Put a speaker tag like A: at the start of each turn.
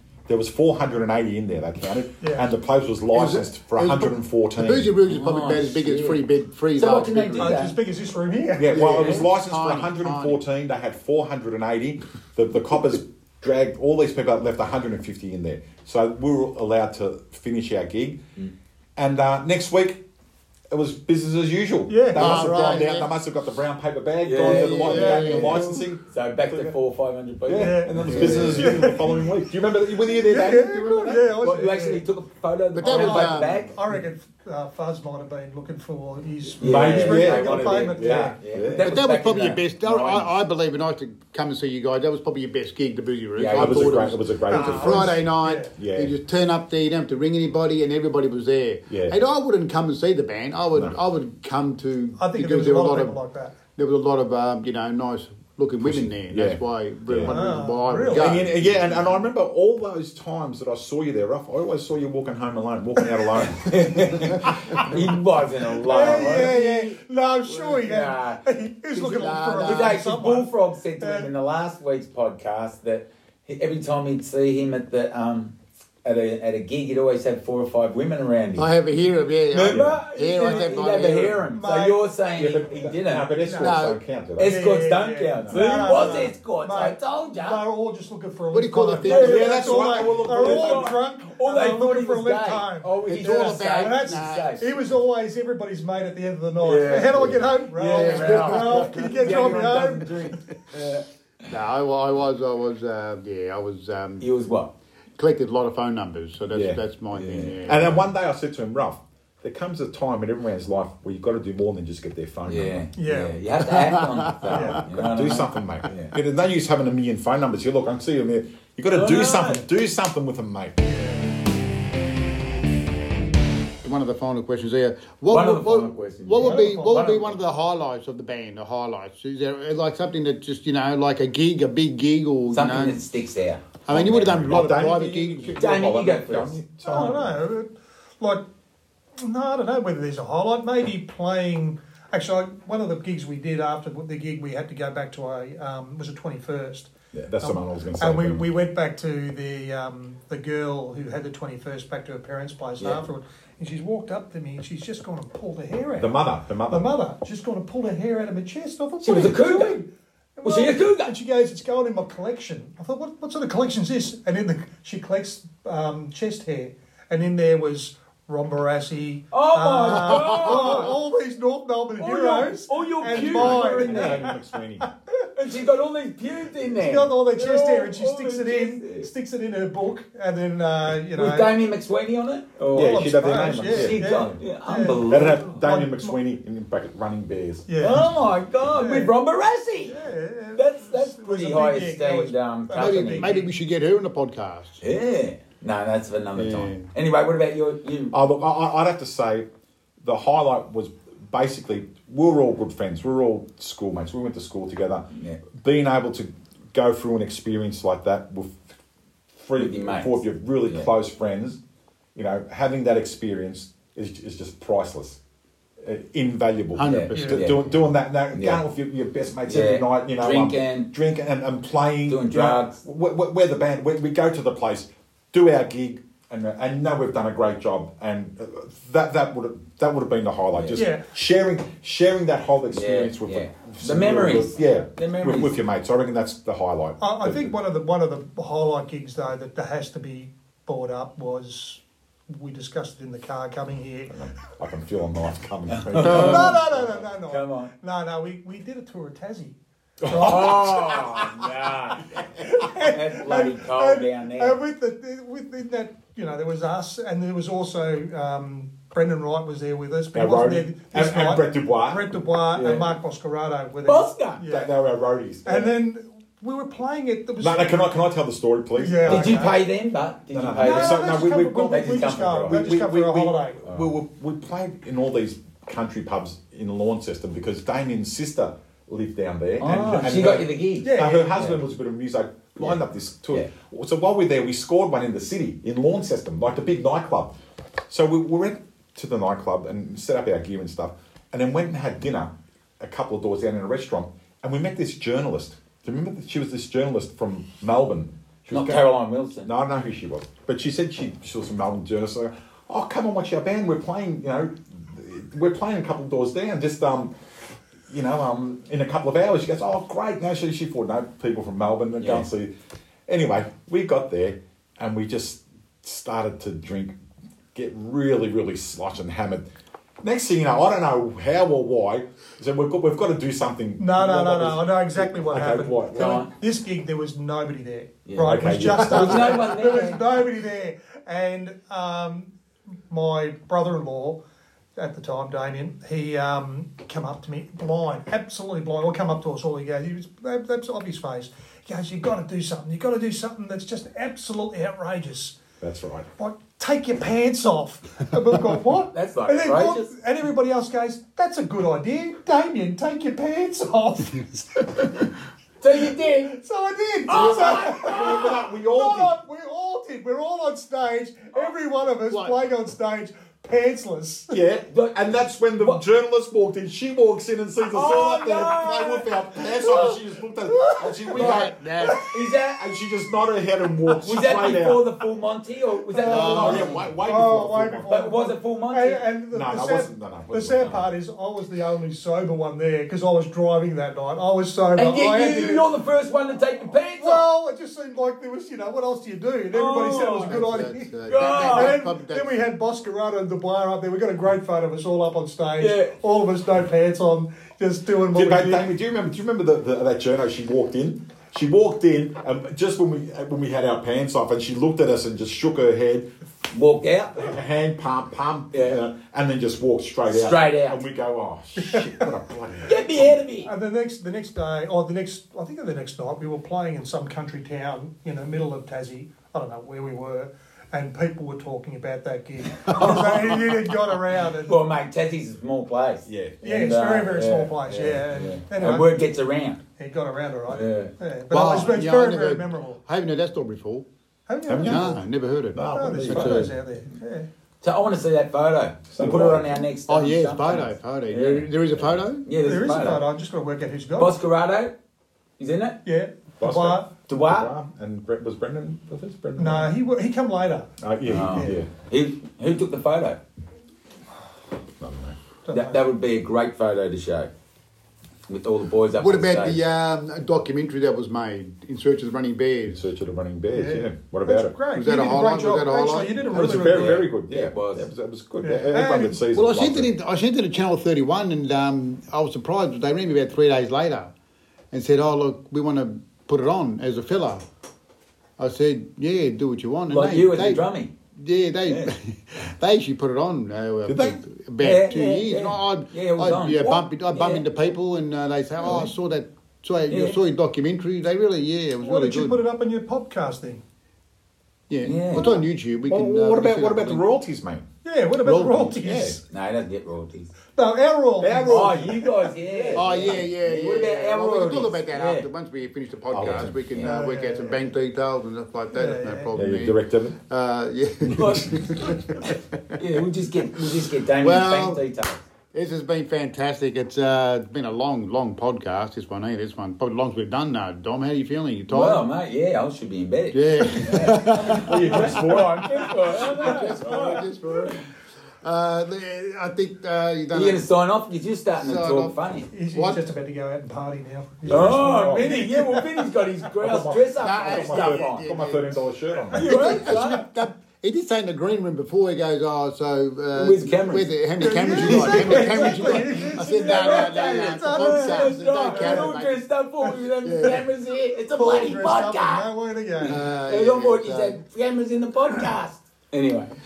A: There was 480 in there. They counted,
B: Yeah.
A: and the place was
C: was-
A: licensed for
C: it was-
A: 114.
C: The Boozy Rouge is probably
D: Oh,
C: about as big as
D: shit.
C: three bed, three
D: So what
C: large
D: can they
C: bedrooms.
D: do?
B: Oh, it's as big as this room here.
A: Yeah, well, it was
D: Yeah.
A: licensed for
C: Tiny,
A: 114. They had 480. The, the coppers dragged all these people out, left 150 in there. So we were allowed to finish our gig. And uh, next week, it was business as usual.
B: Yeah.
A: They must have
C: Ah,
A: gone
C: right,
A: down,
C: yeah.
A: they must have got the brown paper bag,
D: Yeah,
A: gone to the
D: yeah,
A: li-
C: yeah,
A: gaming and
C: yeah.
A: licensing.
D: So back to four five hundred people.
A: Yeah, and then it was business as
B: Yeah.
A: usual the following week. Do you remember that? Were you there,
B: Yeah,
A: Dave?
B: yeah,
A: Do you remember
B: yeah,
A: that?
B: I was-
D: What, you actually took a photo of the
C: But that was, um,
D: bag?
B: I reckon uh, Fuzz might have been looking for his
D: Yeah,
A: Maybe,
B: his
A: yeah,
B: regular
A: they
D: wanted
B: payment.
D: it, yeah, yeah.
A: Yeah.
C: But that was
D: back
C: probably
D: in
C: your
D: the
C: best. that- I, I
D: 90s.
C: believe when I used to come and see you guys, that was probably your best gig, the Boozy Rouge.
D: Yeah,
C: I
A: It was a
C: thought
A: great, it was a great
C: It's a
A: gig.
C: Friday night.
A: Yeah.
C: You just turn up there. You don't have to ring anybody, and everybody was there.
A: Yeah.
C: And I wouldn't come and see the band. I would. I would come to.
B: I think
C: because
B: there was a lot of people like that.
C: There was a lot of um, you know nice looking women there.
A: yeah.
C: That's why.
A: Yeah.
C: why I would
B: Ah, really?
C: go.
A: And you- yeah, and, and I remember all those times that I saw you there, Ruff. I always saw you walking home alone, walking out alone.
D: He wasn't alone.
B: Yeah, yeah, yeah. No, I'm sure he
D: Nah.
B: had. He was looking
C: Nah,
B: for
C: nah.
B: a
D: Because
B: nah.
D: actually, Bullfrog said to him in the last week's podcast that he, every time he'd see him at the um, at a at a gig, he'd always have four or five women around him.
C: I have a hero. Yeah.
D: Remember?
C: Yeah,
D: He'd
C: I
D: have-
C: had
D: he'd
C: my
D: have a
C: harem.
D: harem. So
B: Mate.
D: you're saying
A: Yeah, but-
D: he, he
A: No, but
D: didn't.
A: escorts
C: No.
A: don't count, do they?
B: Yeah,
D: Escorts
B: yeah,
D: don't
B: yeah.
D: count. See,
B: No,
D: he
B: no,
D: was
B: no.
D: escorts. I
B: Mate,
D: told
B: They
D: ya.
B: were all just looking for a
C: What do you call
B: left
C: that
B: home.
C: thing? Yeah,
A: that's
B: all
A: right.
B: they-
A: They were looking-
B: They were all
D: All-
B: drunk.
D: all they
B: were
D: thought he
B: looking for a
D: was
B: left
D: gay.
B: home.
D: Oh, he
C: It's all
D: did it.
C: about-
D: Safe,
B: That's-
D: safe.
B: He was always everybody's mate at the end of the night.
D: Yeah.
B: How do I get home? Ralph,
D: Yeah, Ralph.
B: Ralph, can you get
D: Yeah,
B: John
D: everyone
B: home?
D: doesn't drink.
C: No, I, I was. I was. Uh, yeah, I was. Um,
D: He was what?
C: collected a lot of phone numbers. So that's
A: Yeah.
C: that's my thing. Yeah.
A: And then one day I said to him, Ruff, there comes a time in everyone's life where you've got to do more than just get their phone
D: Yeah.
A: number.
B: Yeah.
D: You have to act on it. though.
B: Yeah.
D: You know what I
A: Do
D: mean?
A: something, mate.
D: Yeah.
A: You know, no use having a million phone numbers. You look, I can see you there. You've got to
D: No,
A: do
D: no,
A: something. Do something with them, mate.
C: One of the final questions there. What
D: One
C: would,
D: of the
C: what,
D: final questions,
C: what
D: yeah.
C: would be
B: One of the-
C: what would
D: one
C: be
D: of
C: one of
D: the-
C: the highlights of the band? The highlights is there like something that just you know like a gig, a big gig, or
D: Something
C: you know.
D: that sticks out.
C: I mean, you would have done a lot of
A: Damien,
C: private
A: you- you-
C: gigs.
A: you-
D: Damien, you
A: I'll
D: go
A: let
D: first.
A: Damien,
B: I don't know. Like, No, I don't know whether there's a highlight. Maybe playing. Actually, I, one of the gigs we did after the gig, we had to go back to a um, was a twenty first.
A: Yeah, that's the one I was going to say.
B: And we,
A: but-
B: we went back to the um, the girl who had the twenty first back to her parents' place
D: Yeah.
B: afterward, and she's walked up to me and she's just gone and pulled her hair out.
A: the mother, the mother.
B: The mother just gone and pulled her hair out of my chest. I thought,
D: She
B: what
D: was
B: are
D: a
B: you
D: cougar.
B: doing?
D: Was she a cougar?
B: And she goes, it's going in my collection. I thought, what, what sort of collection's this? And in the she collects um, chest hair, and in there was Ron Barassi. um,
D: Oh my God.
B: all, all these North Melbourne
D: All your-
B: heroes.
D: all your
B: and
D: cute
B: mine.
D: hair in there.
A: David McSweeney.
D: And she got all these pubes in there.
B: She got all their chest hair, and she
D: All
B: sticks
D: the
B: it in,
D: chest hair.
B: sticks it in her book, and then uh, you know.
D: With Damien McSweeney on it? Or
A: Yeah,
B: I'm
A: she'd have their
B: surprised,
A: name on it,
D: She
B: yeah.
D: got yeah,
A: That'd
D: unbelievable.
A: have Damien McSweeney in the bracket, running bears.
B: yeah.
D: Oh my god, with Ron Barassi.
B: yeah.
D: That's that's
B: It was
D: pretty
B: a
D: high
B: big gig. That
D: esteemed
B: was-
D: um,
B: that was a
D: company.
B: big
C: Maybe we should get her in the podcast.
D: Yeah. No, that's for another
A: Yeah.
D: time. Anyway, what about your you?
A: Oh, look, I- I, I'd have to say the highlight was basically we were all good friends. We were all schoolmates. We went to school together.
D: Yeah.
A: Being able to go through an experience like that with three,
D: With your mates.
A: four of your really
D: Yeah.
A: close friends, you know, having that experience is, is just priceless. Uh, invaluable.
C: Hundred
D: percent.
A: Do-
D: Yeah.
A: Doing, doing that, that
D: Yeah.
A: going with your, your best mates
D: Yeah.
A: every night, you know, um,
D: Drinking.
A: drinking and, and playing,
D: Doing
A: you know,
D: drugs.
A: we're, we're we're the band. We, we go to the place, do our gig, and uh, and know we've done a great job. And uh, that that would that would have been the highlight. Just
B: Yeah.
A: sharing sharing that whole experience with
D: yeah.
A: with
D: The
A: some
D: memories.
A: with- yeah,
D: The
A: with-
D: memories.
A: With, your mates. I reckon that's the highlight.
B: I, I
A: The-
B: think one of the one of the highlight gigs though that, that has to be brought up was we discussed it in the car coming here.
A: I can feel a knife coming.
B: No, no, no, no, no, no.
D: Come on.
B: No, no, we, we did a tour of Tassie.
D: Oh no. That's bloody cold Oh, down there.
B: And with the within that, you know, there was us, and there was also um, Brendan Wright was there with us, but he
A: Our
B: wasn't there
A: roadie.
B: this
A: And- and
B: night.
A: Brett Dubois.
B: Brett Dubois
A: Yeah.
B: and Mark Boscarado were there.
D: Oscar.
B: Yeah.
A: They- they were our roadies.
B: And then we were playing it. There was
A: no, no, can I can I tell the story, please?
B: Yeah.
D: Did you
B: Okay.
D: pay them, but did
A: No,
D: you
A: no,
D: pay
B: no,
D: them?
B: no,
A: So,
B: no,
A: no,
B: just
A: we-
B: come
A: we-
B: for-
D: they just
B: we
D: come
B: just
D: for a
B: go.
D: drive.
B: We just come for a holiday.
A: We, we, we played in all these country pubs in Launceston because Damien's sister lived down there.
D: Oh, she got you the gig.
B: Yeah.
A: Uh, her husband was a bit of music. Lined up this tour. So while we're there, we scored one in the city in Launceston, like the big nightclub. So we, we went to the nightclub and set up our gear and stuff, and then went and had dinner a couple of doors down in a restaurant, and we met this journalist. Do you remember? that She was this journalist from Melbourne. She was
D: Not
A: go-
D: Caroline Wilson.
A: no, I don't know who she was, but she said she, she was from Melbourne journalist. So, oh, come and watch our band. We're playing, you know, we're playing a couple doors down. Just um, you know, um, in a couple of hours. She goes, oh, great. No, she she thought no people from Melbourne and go
D: Yeah.
A: and see. Anyway, we got there and we just started to drink, get really really slush and hammered. Next thing you know, I don't know how or why. So we've got we've got to do something.
B: No, no,
A: What-
B: no,
A: what
B: no. I
A: was-
B: know exactly what
A: Okay,
B: happened.
A: what?
B: So
D: Right.
B: This gig, there was nobody there.
D: Yeah.
B: Right,
A: Okay,
B: it was
A: yeah.
B: just
A: There
D: was
B: us.
D: no one there.
B: was nobody there. And um, my brother-in-law at the time, Damien, he um, come up to me blind, absolutely blind. Well, come up to us all. He goes, he was that- that's off his face. He goes, you've got to do something. You've got to do something that's just absolutely outrageous
A: That's right.
B: like, take your pants off. And we've gone, what?
D: That's not
B: and then
D: outrageous.
B: what- and everybody else goes, that's a good idea. Damien, take your pants off.
D: So you did.
B: so I did.
D: Oh,
B: so,
A: we all
B: No, no, we all did. We're all on stage.
D: Ah,
B: Every one of us
C: What?
B: playing on stage, pantsless.
A: Yeah, but, and that's when the journalist walked in. She walks in and sees us all up there
D: Oh, no.
A: playing with our pants on. and She just looked at us and she went out
C: Right, that-
D: Is that
A: and she just nodded her head and walked
D: was
A: straight
D: that before
A: out.
D: the full Monty or was that
A: oh,
D: after
A: yeah,
D: the
A: way,
D: Monty?
A: way
B: Oh,
A: before.
B: way
A: the full month.
B: before.
D: But was it full Monty?
B: And, and the,
A: No,
B: the
A: no, it
B: sad,
A: wasn't- no, no, it
B: the
A: wasn't.
B: sad
A: No.
B: part is I was the only sober one there because I was driving that night. I was sober.
D: and
B: I
D: yet
B: had
D: you,
B: to-
D: you're the first one to take your pants off.
B: well, it just seemed like there was, you know, what else do you do? And everybody said it was a good
C: That's-
B: idea.
C: that's, uh, that-
D: God.
C: that-
B: And
C: that-
B: then, then we had Boscarado and Dubois up there. We got a great photo of us all up on stage.
D: Yeah.
B: All of us no pants on, just doing what
A: Did,
B: we
A: babe,
B: did.
A: Damien, do you remember? Do you remember the, the, that journo? She walked in. She walked in, and just when we when we had our pants off, and she looked at us and just shook her head,
D: Walked out.
A: hand palm palm,
D: Yeah.
A: uh, and then just walked straight out.
D: Straight out.
A: And we go, oh shit, what a bloody.
D: Get me out of here.
B: And the next, the next day, or the next, I think the next night, we were playing in some country town in the middle of Tassie. I don't know where we were, and people were talking about that gig. so it, it had got around. And,
D: Well, mate, Tassie's a small place.
A: Yeah.
B: yeah,
D: And,
B: it's
D: uh,
B: very, very small
D: yeah,
B: place. Yeah,
D: yeah,
B: and
D: And
B: anyway,
D: word gets around.
B: it got around all right.
D: Yeah.
B: but
C: Well,
B: it's, it's
C: yeah, I
B: very,
C: never-
B: very memorable.
C: I haven't heard that story before.
B: Haven't you?
A: Haven't you?
C: No, I never heard it.
A: No.
B: Oh, there's
C: That's
B: photos
C: a-
B: out there. Yeah.
D: So I want to see that photo.
A: So
D: we put
A: do
D: it
A: I.
D: on our next.
C: Oh
D: um,
C: yeah, it's
D: something.
C: photo, photo.
D: Yeah.
C: There- there is a photo.
D: Yeah, there's
B: there is a photo. I've just got to work out who's got it.
D: Boscarado, is in it?
B: Yeah.
A: Bosco.
B: Well,
D: Dwyer.
A: Dwyer And Brett was Brendan with us? Brendan?
B: No, he wa- he come later.
A: Oh, yeah,
D: Oh.
A: yeah. yeah.
D: Who, who took the photo?
A: I don't know.
B: Don't
D: That,
B: know.
D: that would be a great photo to show with all the boys up
C: What
D: on
C: about
D: stage.
C: the um, documentary that was made in search of the running
A: In
C: bears?
A: search of the running bears, yeah. What
B: That's
A: about it?
B: Great.
C: Was
B: You
C: that a
B: did
C: highlight?
B: Great
C: Was
B: job.
C: that a highlight?
B: Actually, you did a
D: That
A: It was
D: a
B: really, really
A: very, very
B: good
A: good. Yeah,
D: Yeah, it was.
A: That was, that was good.
B: Yeah.
A: Everyone that sees
C: Well, I
A: it
C: sent
A: loves
C: it in, I sent it to Channel Thirty One, and um, I was surprised they rang me about three days later, and said, "Oh look, we want to put it on as a filler." I said, "Yeah, do what you want." And
D: Like
C: they,
D: you and
C: they-
D: the drumming.
C: Yeah, they
D: Yeah.
C: they actually put it on. Uh,
A: Did
C: for
A: they?
C: About
D: Yeah,
C: two
D: yeah,
C: years.
D: yeah.
C: And I'd,
D: Yeah, it was
C: I'd,
D: on.
C: yeah, bump,
D: What?
C: I'd bump
D: Yeah.
C: into people, and uh, they say, "Oh, I saw that." Saw that,
D: Yeah.
C: You saw your documentary. They really, yeah, it was
B: Why
C: really
B: did you
C: good.
B: put it up on your podcast thing?
C: Yeah.
D: Yeah.
C: it's on YouTube. We
A: Well,
C: can. uh,
A: Oh, what
C: we
A: about
C: can
A: what
C: put
A: about the
C: it-
A: royalties, mate?
B: Yeah, what about the
A: Royalties,
B: royalties?
D: No, he doesn't get royalties.
B: No, our royalties.
A: Our
D: Oh,
A: royalties.
D: you guys, yeah.
C: Oh yeah, yeah, yeah.
D: What
C: well, we
D: about our
C: can talk
D: royalties?
C: about that
D: Yeah. Oh,
C: after once we finish the podcast.
A: yeah.
C: We can
B: Yeah,
C: uh, work
B: yeah,
C: out some
B: yeah.
C: bank details and stuff like that.
B: Yeah,
C: That's no
B: yeah.
A: Yeah,
C: problem.
A: your
C: there.
A: direct debit.
C: Uh, yeah.
D: yeah, we'll just get we'll just get Damien's
C: Well-
D: bank details.
C: This has been fantastic. It's uh, it's been a long, long podcast. This one, here, this one, probably long as we've done now. Dom, how are you feeling? You tired?
D: Well, mate, yeah, I should be in bed.
C: yeah.
A: Oh, you just
C: Just for it, just for it. Uh, the- I think uh, you
D: You're
C: done.
D: going to
C: it.
D: sign off. You're just starting to
C: Sign
D: talk
C: off.
D: funny.
B: He's, he's
C: What?
B: just about to go out and party now. He's
D: Oh, Vinny, yeah, well, Vinny's got his grouse dress up
C: Nah,
D: and
C: it's
D: stuff
C: not-
D: on.
A: Got my thirteen dollars shirt on. mate.
D: You alright, son?
C: That- that- He did say in the green room before he goes, "Oh, so uh,
D: Where's the cameras?
C: where's the- how many cameras you got? How many cameras you got?" I said, "No, no, no, no, it's a podcast. There's no
D: We're all
C: camera, mate."
D: dressed up for you. There's
C: Yeah.
D: cameras here. It's a
B: all
D: bloody
B: dressed up and
D: podcast.
B: Nowhere to go.
C: Uh,
D: There's all
C: yeah,
D: more- you
C: so-
D: said cameras in the podcast. Anyway,